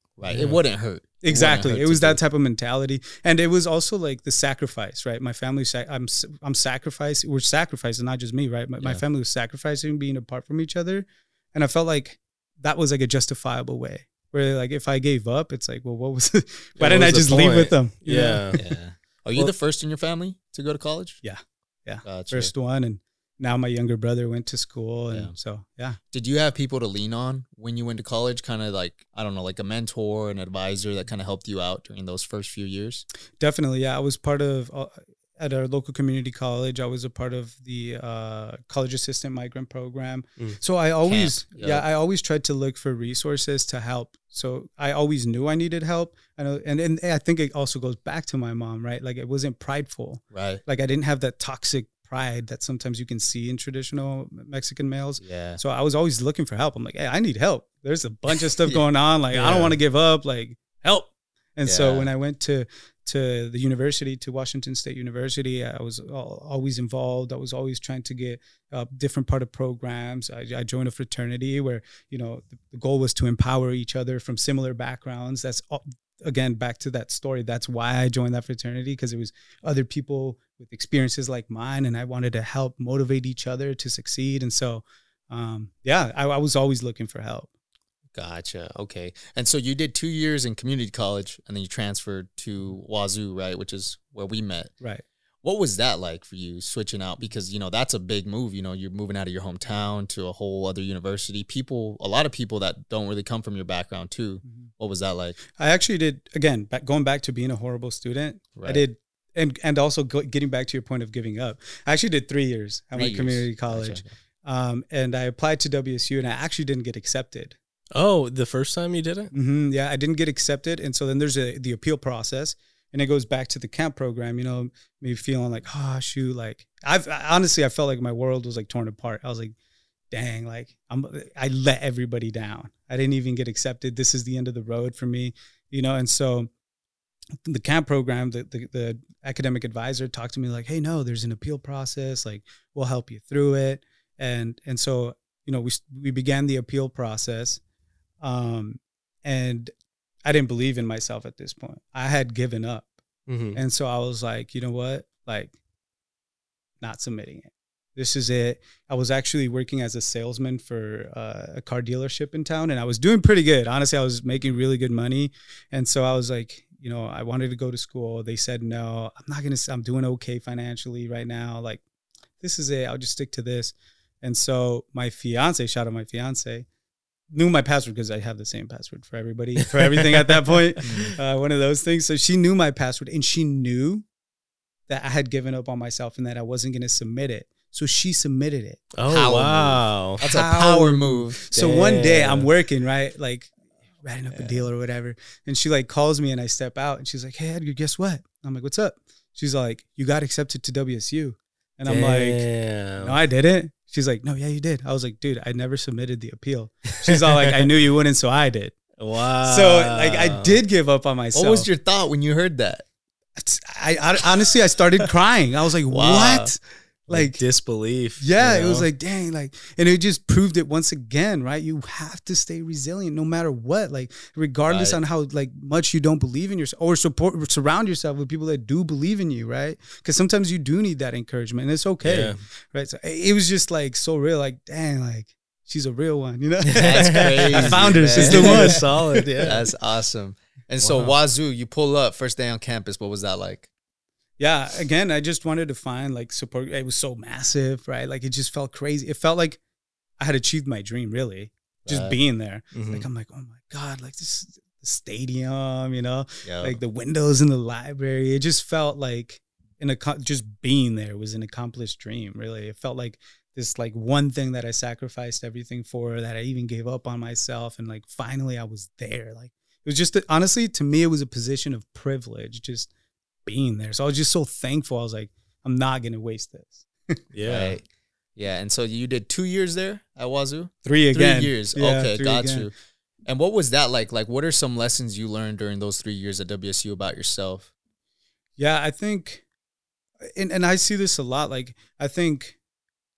Right. Yeah. It wouldn't hurt. It Exactly. hurt It was that do. type of mentality. And it was also like the sacrifice, right? My family, I'm, I'm sacrificing, we're sacrificing, not just me, right? My, my family was sacrificing being apart from each other. And I felt like that was like a justifiable way where like, if I gave up, it's like, well, what was, why what didn't I just leave with them? Yeah. Yeah. Are you Well- the first in your family to go to college? Yeah. Yeah. Gotcha. First one. And now my younger brother went to school. And Yeah. so, yeah. Did you have people to lean on when you went to college? Kind of like, I don't know, like a mentor, an advisor that kind of helped you out during those first few years? Definitely, yeah. I was part of uh, at our local community college. I was a part of the uh, College Assistance Migrant Program. Mm. So I always, Camp, yeah. I always tried to look for resources to help. So I always knew I needed help. I know, and and I think it also goes back to my mom, right? Like it wasn't prideful. Right. Like I didn't have that toxic pride that sometimes you can see in traditional Mexican males. Yeah. So I was always looking for help. I'm like, hey, I need help. There's a bunch of stuff Yeah. going on. Like, I don't want to give up. Like, help. And so when I went to to the university, to Washington State University, I was always involved. I was always trying to get uh, different part of programs. I, I joined a fraternity where you know the, the goal was to empower each other from similar backgrounds. That's all, again back to that story. That's why I joined that fraternity because it was other people with experiences like mine, and I wanted to help motivate each other to succeed. And so, um, yeah, I, I was always looking for help. Gotcha. Okay. And so you did two years in community college and then you transferred to Wazoo, right? Which is where we met. Right. What was that like for you switching out? Because, you know, that's a big move. You know, you're moving out of your hometown to a whole other university. People, a lot of people that don't really come from your background too. What was that like? I actually did again. Back, going back to being a horrible student, right. I did, and and also go, getting back to your point of giving up. I actually did three years at Three my years. community college, um, and I applied to WSU, and I actually didn't get accepted. Oh, the first time you did it? hmm yeah, I didn't get accepted, and so then there's a the appeal process, and it goes back to the camp program. You know, me feeling like, oh shoot, like I've I- honestly I felt like my world was like torn apart. I was like, dang, like I'm I let everybody down. I didn't even get accepted. This is the end of the road for me, you know, and so the camp program, the, the the academic advisor talked to me like, hey, no, there's an appeal process. Like we'll help you through it, and and so you know we we began the appeal process um, and I didn't believe in myself at this point. I had given up, Mm-hmm. and so I was like, you know what, like, not submitting it. This is it. I was actually working as a salesman for uh, a car dealership in town, and I was doing pretty good. Honestly, I was making really good money, and so I was like, you know, I wanted to go to school. They said no. I'm not gonna. I'm doing okay financially right now. Like, this is it. I'll just stick to this. And so my fiance, shout out my fiance, knew my password because I have the same password for everybody for everything at that point. Uh, one of those things. So she knew my password and she knew that I had given up on myself and that I wasn't going to submit it. So she submitted it. Oh Power wow. That's a power move. So one day I'm working, right? Like writing up a deal or whatever. And she like calls me and I step out and she's like, Hey Edgar, guess what? I'm like, What's up? She's like, You got accepted to WSU. And I'm like, No, I didn't. She's like, No, yeah, you did. I was like, dude, I never submitted the appeal. She's all like, I knew you wouldn't, so I did. wow. So like I did give up on myself. What was your thought when you heard that? I, I honestly I started crying. I was like, Wow. what? Like Like disbelief. yeah, you it was like dang, like and it just proved it once again, right? You have to stay resilient no matter what. Like regardless Right. on how like much you don't believe in yourself or support surround yourself with people that do believe in you, right? Because sometimes you do need that encouragement and it's okay. Yeah. Right. So it was just like so real, like dang, like she's a real one, you know? That's crazy. I found her, man. she's the one. solid. Yeah. That's awesome. And so Wow. Wazoo, you pull up first day on campus. What was that like? Yeah again i just wanted to find like support it was so massive right? Like it just felt crazy. It felt like i had achieved my dream really just Right. being there. Mhm. like i'm like oh my god like this stadium you know? Like the windows in the library. It just felt like an ac- just being there was an accomplished dream really. It felt like this like one thing that i sacrificed everything for that i even gave up on myself and like finally i was there. Like it was just honestly to me it was a position of privilege just being there so i was just so thankful i was like i'm not gonna waste this yeah. Right. Yeah. And so you did two years there at Wazoo? three again Three years. Yeah, okay, three got again. you. And what was that like? Like, what are some lessons you learned during those three years at WSU about yourself? Yeah, I think, and, and I see this a lot. Like, I think